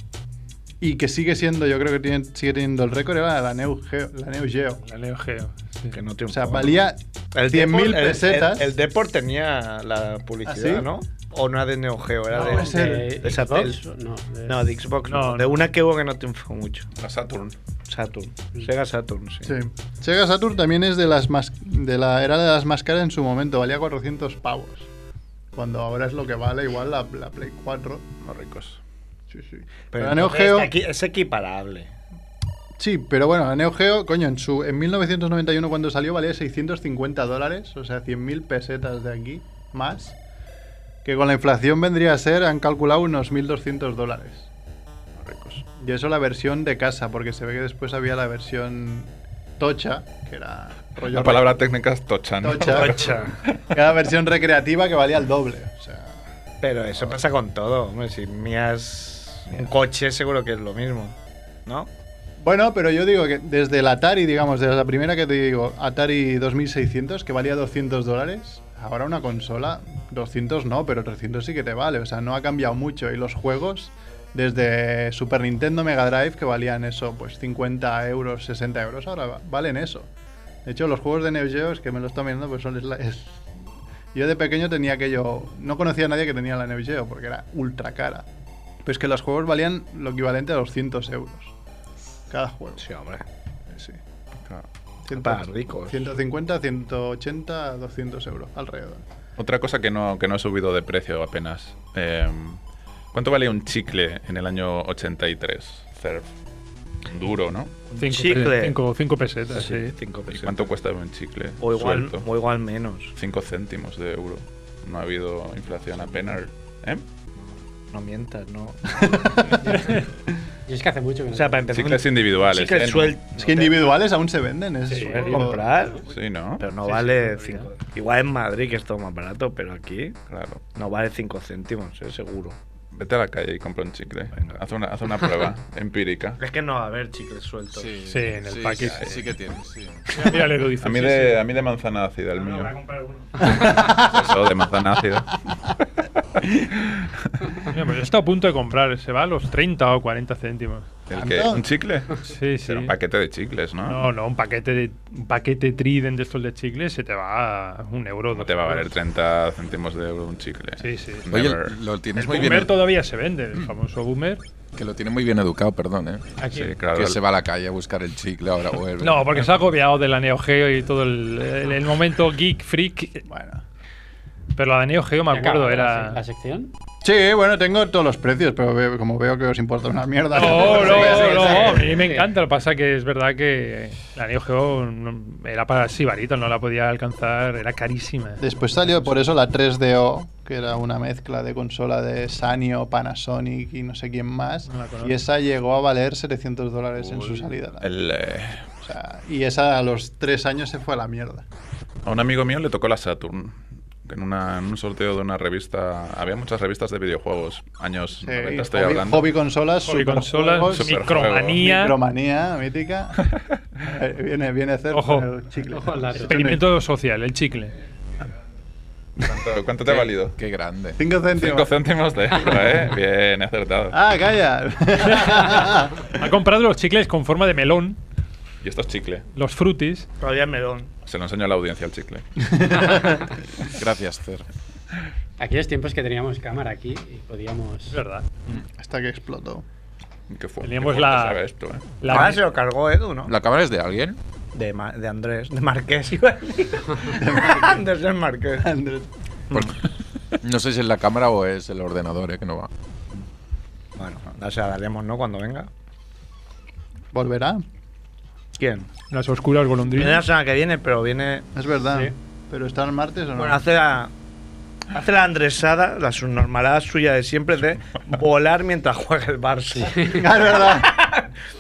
y que sigue siendo, yo creo que tiene- sigue teniendo el récord, era la Neo Geo. La Neo Geo. La Neo Geo. sí. que no O sea, valía El 100.000 Depor- el- pesetas. El, el, Depor tenía la publicidad, ¿Ah, sí? ¿no? O no era de Neo Geo, era No, de. es el- De- de Xbox? Xbox, No, de- No, de Xbox no. No, De no. una que hubo que no triunfó mucho. La Saturn. Saturn. Sega Saturn, sí. Sí. Sega Saturn también es de las más de la era de las más caras en su momento, valía 400 pavos. Cuando ahora es lo que vale igual la, la Play 4. Los ricos. Sí, sí. Pero Pero la Neo entonces Geo, aquí es equiparable. sí, pero bueno, la Neo Geo, coño, en su en 1991 cuando salió valía 650 dólares, o sea, 100.000 pesetas de aquí más, que con la inflación vendría a ser han calculado unos 1200 dólares. Los ricos. Y eso la versión de casa, porque se ve que después había la versión tocha, que era rollo La palabra técnica es tocha, ¿no? tocha, Tocha. era versión recreativa que valía el doble. O sea, Pero eso pasa con todo. Hombre, si mías un coche, seguro que es lo mismo. ¿No? Bueno, pero yo digo que desde el Atari, digamos, desde la primera que te digo, Atari 2600, que valía 200 dólares, ahora una consola, 200 no, pero 300 sí que te vale, o sea, no ha cambiado mucho. Y los juegos, desde Super Nintendo Mega Drive, que valían eso, pues 50 euros, 60 euros, ahora va- valen eso. De hecho, los juegos de Neo Geo, es que me lo estoy mirando, pues son... la- es- Yo de pequeño tenía aquello... No conocía a nadie que tenía la Neo Geo, porque era ultra cara. Pero es que los juegos valían lo equivalente a 200 euros. Cada juego. Sí, hombre. Sí. Claro. Ciento- Para ricos. 150, 180, 200 euros alrededor. Otra cosa que no, que no ha subido de precio apenas. Eh, ¿Cuánto valía un chicle en el año 83? Cerf. Duro, ¿no? Cinco, Chicle. pe- cinco, cinco pesetas, sí. Cinco ¿Y pesetas. cuánto cuesta un chicle? O igual, suelto? o igual menos. 5 céntimos de euro. No ha habido inflación apenas. ¿Eh? No mientas, no. Y es que hace mucho que no. O sea, para empezar. Chicles individuales. chicles ¿eh? suel- Es que individuales aún se venden. Es Puedes como- comprar, Sí, ¿no? pero no Sí, sí, vale sí, 5. Igual en Madrid, que es todo más barato, pero aquí Claro. no vale 5 céntimos, eh, seguro. Vete a la calle y compra un chicle. Venga. Haz una, haz una prueba empírica. Es que no va a haber chicles sueltos. Sí, en el paquete. Sí, sí que tienes, sí. Mira, mira, le lo dice. A mí, sí, de, sí. a mí de manzana ácida, el mío. comprar uno. Eso, de manzana ácida. Mira, pero yo he estado a punto de comprar. Se va a los 30 o 40 céntimos. ¿El qué? ¿Tanto? ¿Un chicle? Sí, sí. Era un paquete de chicles, ¿no? No, no, un paquete de un paquete Trident de estos de chicles se te va a un euro. No dos te va a euros. valer 30 céntimos de euro un chicle. Sí, sí. El Oye, Never. lo tienes muy boomer bien. todavía se vende, el famoso boomer. Que lo tiene muy bien educado, perdón, ¿eh? Aquí. Sí, claro. Que se va a la calle a buscar el chicle ahora. o el- No, porque se ha agobiado de la Neo Geo y todo el, el- el momento geek freak. Bueno. Pero la de Neo Geo me Ya acaba acuerdo, la era. sec- La sección. Sí, bueno, tengo todos los precios, pero veo- como veo que os importa una mierda. No, Sí, sí, no, sí. no, a mí me encanta. Lo que pasa que es verdad que la Neo Geo no- era para sibaritos, no la podía alcanzar, era carísima. Después salió por eso la 3DO, que era una mezcla de consola de Sanyo, Panasonic y no sé quién más. No la conozco. y esa llegó a valer 700 dólares en su salida. El, eh, O sea, y esa a los tres años se fue a la mierda. a un amigo mío le tocó la Saturn. En, una- en un sorteo de una revista. Había muchas revistas de videojuegos. Años Sí, 90 y estoy hobby, hablando. hobby consolas, Hobby consolas, superjuegos, superjuegos, micromanía, Micromanía mítica. Eh, viene, viene a hacer Ojo. el chicle. Este Ojo al dato. experimento social, el chicle. ¿Cuánto, cuánto te ha valido? Qué grande. 5 céntimos. 5 céntimos de euro, ¿eh? Bien, he acertado. Ah, calla. Ha comprado los chicles con forma de melón, Y esto es chicle. los frutis. Todavía es melón. Se lo enseño a la audiencia el chicle. Gracias, Cer. Aquellos tiempos que teníamos cámara aquí y podíamos. Es verdad. Hasta que explotó. ¿Qué fue? Teníamos qué fuerte la- sabe esto, ¿eh? Ahora Ah, se lo cargó Edu, ¿no? ¿La cámara es de alguien? De, Ma- de Andrés, de Marqués iba a decir. Andrés es Marqués. Andrés. Porque- no sé si es la cámara o es el ordenador, ¿eh? Que no va. Bueno, o sea, daremos, ¿no? Cuando venga. ¿Volverá? ¿Quién? Las oscuras Viene la golondrinas. semana que viene, pero viene. Es verdad. Sí. ¿Pero está el martes o no? Bueno, hace la. Hace la andresada, la subnormalada suya de siempre de volar mientras juega el Barça. Ah, es verdad.